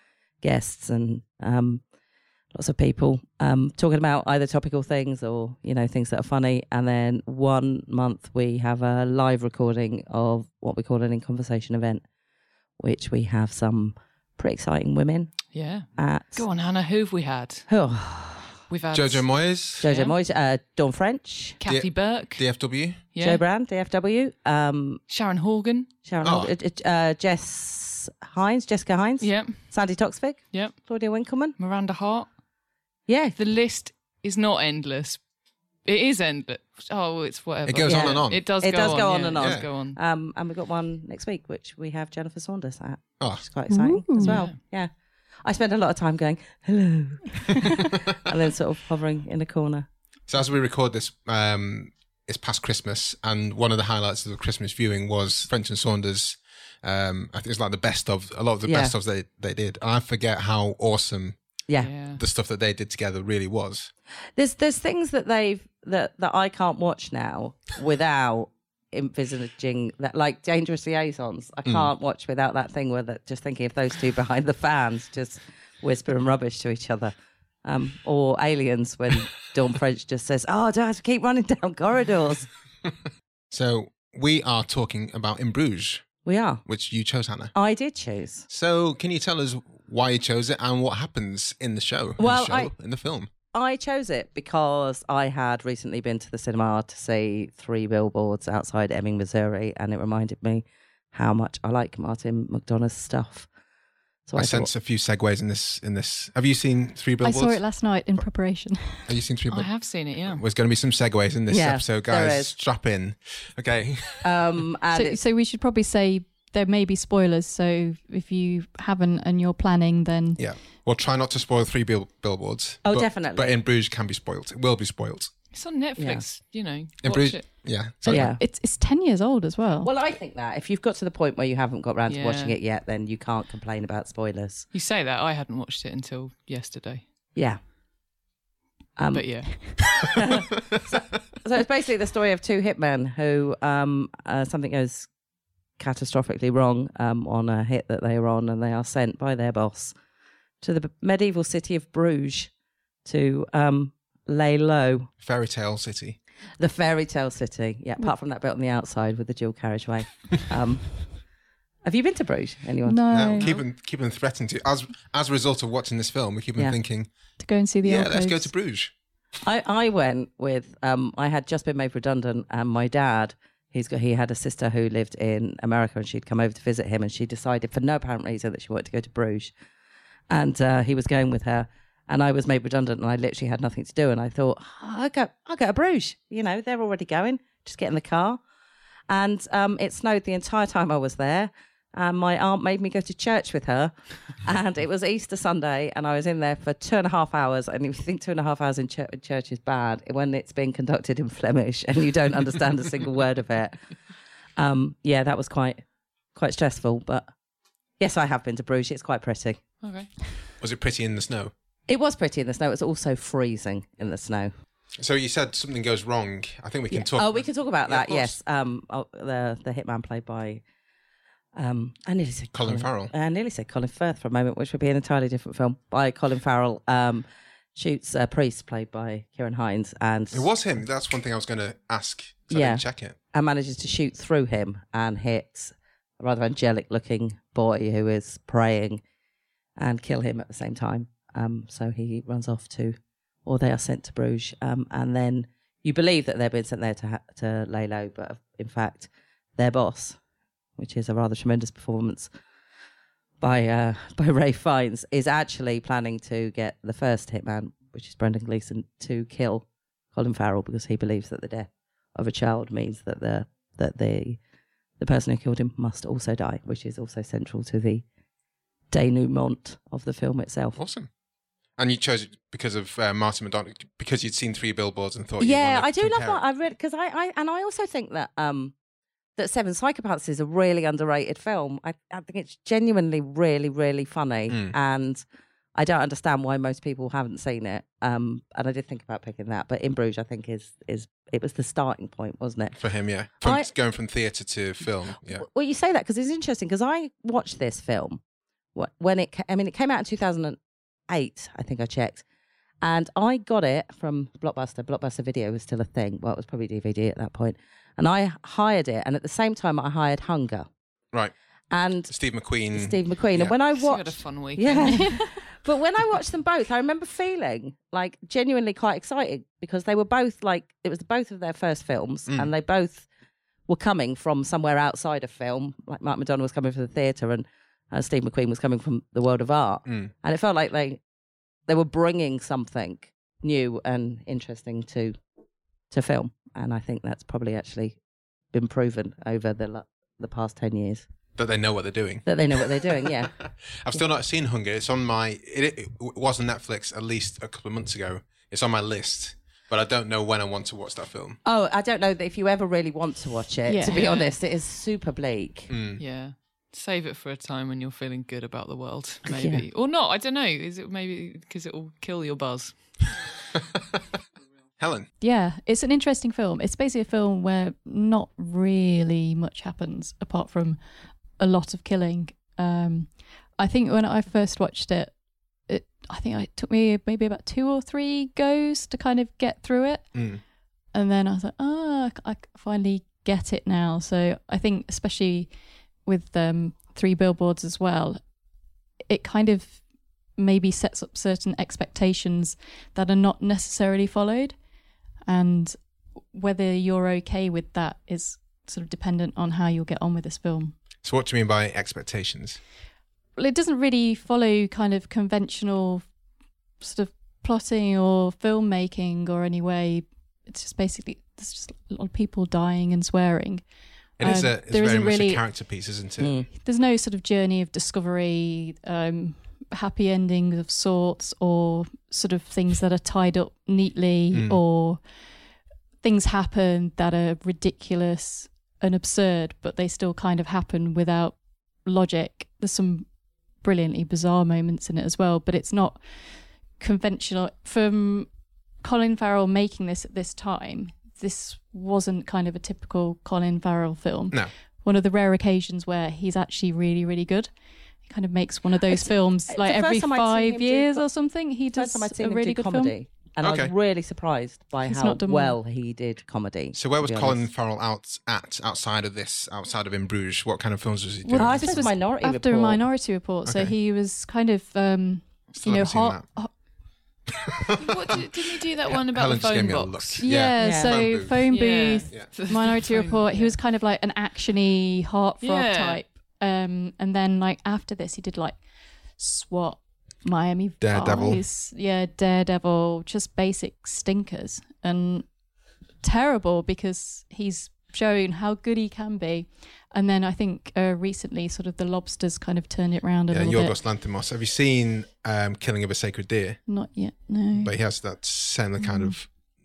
guests and um, lots of people um, talking about either topical things or you know things that are funny. And then one month we have a live recording of what we call an in conversation event, which we have some pretty exciting women yeah. at. Go on, Hannah. Who've we had? We've had Jojo Moyes, Jojo Yeah. Moyes, uh, Dawn French, Kathy Yeah. Burke, DFW. yeah. Joe Brand, DFW, um, Sharon Horgan. Sharon, Oh. Hol- uh, uh, uh, Jess Hines, Jessica Hines, Yep, Sandy Toxvig, yep. Claudia Winkleman. Miranda Hart. Yeah, The list is not endless, It is end, but oh, it's whatever. It goes on Yeah. and on. It does. It go does on, go on yeah, and It does on. go on. Um, and we've got one next week, which we have Jennifer Saunders at, Oh, which is quite exciting as well. Yeah. I spend a lot of time going, hello, and then sort of hovering in a corner. So as we record this, um, it's past Christmas, and one of the highlights of the Christmas viewing was French and Saunders. Um, I think it's like the best of a lot of the Yeah. best of they they did. And I forget how awesome Yeah. Yeah. the stuff that they did together really was. There's there's things that they've that that I can't watch now without envisaging that like dangerous liaisons. I can't watch without that thing where that just thinking of those two behind the fans just whispering rubbish to each other. Um, or aliens when Dawn French just says, "Oh, I don't have to keep running down corridors." So we are talking about In Bruges, We are. which you chose, Hannah. I did choose. So can you tell us why you chose it and what happens in the show? in the Well, show, I- in the film. I chose it because I had recently been to the cinema to see three billboards outside Emming, Missouri, and it reminded me how much I like Martin McDonough's stuff. So I, I, thought, sense a few segues in this. In this, have you seen Three I Billboards? saw it last night in preparation. Have you seen Three I Billboards? have seen it. Yeah. There's going to be some segues in this Yeah, episode, there guys. is. Strap in. Okay. um, and so, it's- so we should probably say there may be spoilers. So if you haven't and you're planning, then Yeah. Well, try not to spoil three bill- billboards. Oh, but- definitely. But in Bruges can be spoilt. It will be spoilt. It's on Netflix. You know. In watch Bruges. it. Yeah. so, exactly. yeah. it's it's ten years old as well. Well, I think that if you've got to the point where you haven't got round to Yeah. watching it yet, then you can't complain about spoilers. You say that I hadn't watched it until yesterday. Yeah. Um, But yeah. so it's basically the story of two hitmen who um, uh, something goes catastrophically wrong um, on a hit that they are on, and they are sent by their boss to the medieval city of Bruges to um, lay low Fairy tale city. the fairy tale city. Yeah, apart from that bit on the outside with the dual carriageway. Um, have you been to Bruges? Anyone? no, Now, keep on keep on threatening to. As as a result of watching this film, we keep on Yeah. thinking, to go and see the yeah, old let's go codes. to Bruges. I, I went with um I had just been made redundant and my dad he's got he had a sister who lived in America and she'd come over to visit him and she decided for no apparent reason that she wanted to go to Bruges and uh, he was going with her and I was made redundant and I literally had nothing to do and I thought "Oh, I'll go I'll go to Bruges you know they're already going just get in the car and um it snowed the entire time I was there and my aunt made me go to church with her and it was Easter Sunday, and I was in there for two and a half hours. And if you think two and a half hours in church, church is bad when it's being conducted in Flemish and you don't understand a single word of it, um, yeah, that was quite quite stressful. But yes, I have been to Bruges. It's quite pretty. Okay. Was it pretty in the snow? It was pretty in the snow. It was also freezing in the snow. So you said something goes wrong. I think we can talk. Oh, we can talk about Yeah, of that. yes, um, oh, the the hitman played by. Um, I nearly said Colin Farrell. I nearly said Colin Firth for a moment, which would be an entirely different film by Colin Farrell. Um, shoots a priest played by Kieran Hines and It was him. That's one thing I was going to ask. So yeah. Yeah. Check it. and manages to shoot through him and hits a rather angelic looking boy who is praying and kill him at the same time. Um, so he runs off to, or they are sent to Bruges. Um, and then you believe that they're being sent there to, ha- to lay low, but in fact, their boss, which is a rather tremendous performance by uh, by Ray Fiennes, is actually planning to get the first hitman, which is Brendan Gleeson, to kill Colin Farrell because he believes that the death of a child means that the that the the person who killed him must also die, which is also central to the denouement of the film itself. Awesome. And you chose it because of uh, Martin McDonagh, because you'd seen three billboards and thought. you yeah, wanna I do love compare what I read because I, I and I also think that um that Seven Psychopaths is a really underrated film. I, I think it's genuinely really really funny, Mm. and I don't understand why most people haven't seen it. Um, and I did think about picking that, but In Bruges, I think is is it was the starting point, wasn't it? it for him. Yeah, from I- going from theatre to film. Yeah. W- Well, you say that because it's interesting because I watched this film wh- when it. ca- I mean, it came out in two thousand and eight. I think I checked, and I got it from Blockbuster. Blockbuster Video was still a thing. Well, it was probably DVD at that point, and I hired it. And at the same time, I hired Hunger Right. and Steve McQueen. Steve McQueen. Mm. yeah. And when I So you had a watched, fun weekend. yeah. But when I watched them both, I remember feeling like genuinely quite excited because they were both like it was both of their first films, Mm. and they both were coming from somewhere outside of film. Like Mark McDonald was coming from the theatre, and uh, Steve McQueen was coming from the world of art, Mm. and it felt like they they were bringing something new and interesting to to film, and I think that's probably actually been proven over the la- the past ten years That they know what they're doing. that they know what they're doing. Yeah, I've still not seen Hunger. It's on my. It, it was on Netflix at least a couple of months ago. It's on my list, but I don't know when I want to watch that film. Oh, I don't know that if you ever really want to watch it. Yeah. To be honest, it is super bleak. Mm. Hmm. Yeah. Save it for a time when you're feeling good about the world, maybe. Or not. I don't know. Is it maybe because it will kill your buzz? Helen, Yeah, it's an interesting film. It's basically a film where not really much happens apart from a lot of killing. Um, I think when I first watched it, it I think it took me maybe about two or three goes to kind of get through it, and then I was like, ah, I I finally get it now. So I think especially with um, Three Billboards as well, it kind of maybe sets up certain expectations that are not necessarily followed and whether you're okay with that is sort of dependent on how you'll get on with this film. so what do you mean by expectations? Well, it doesn't really follow kind of conventional sort of plotting or filmmaking or any way. It's just basically there's just a lot of people dying and swearing. And it's, Um, a, it's there very isn't much a really- character piece, isn't it? Hmm. There's no sort of journey of discovery, um, happy endings of sorts, or sort of things that are tied up neatly, or things happen that are ridiculous and absurd, but they still kind of happen without logic. There's some brilliantly bizarre moments in it as well, but it's not conventional. From Colin Farrell making this at this time, this wasn't kind of a typical Colin Farrell film No. one of the rare occasions where he's actually really, really good. He kind of makes one of those It's- films it's like the first every time I'd seen five him do years co- or something. He First does time I'd seen a him really do good comedy, film. and I Okay. was really surprised by He's how not done well he did comedy. So where to was be Colin honest. Farrell out at outside of this, outside of In Bruges? What kind of films was he doing? Well, I suppose Minority Oh, after Report. Minority Report, so Okay. he was kind of um, Still you know haven't seen hot. that. hot- what, did, didn't you do that one about Helen the just phone gave me a box? look. yeah, Yeah. so Phone phone booth. booth, Yeah. Yeah. Minority Phone Report. booth, He was kind of like an actiony heartthrob Yeah. type. Um, and then like after this, he did like SWAT, Miami Daredevil. Vice, yeah, Daredevil, just basic stinkers and terrible because he's shown how good he can be. And then I think uh, recently, sort of the lobsters kind of turned it round a Yeah, little Yorgos bit. Lanthimos. Have you seen um, Killing of a Sacred Deer? Not yet, no. But he has that similar kind Hmm. of.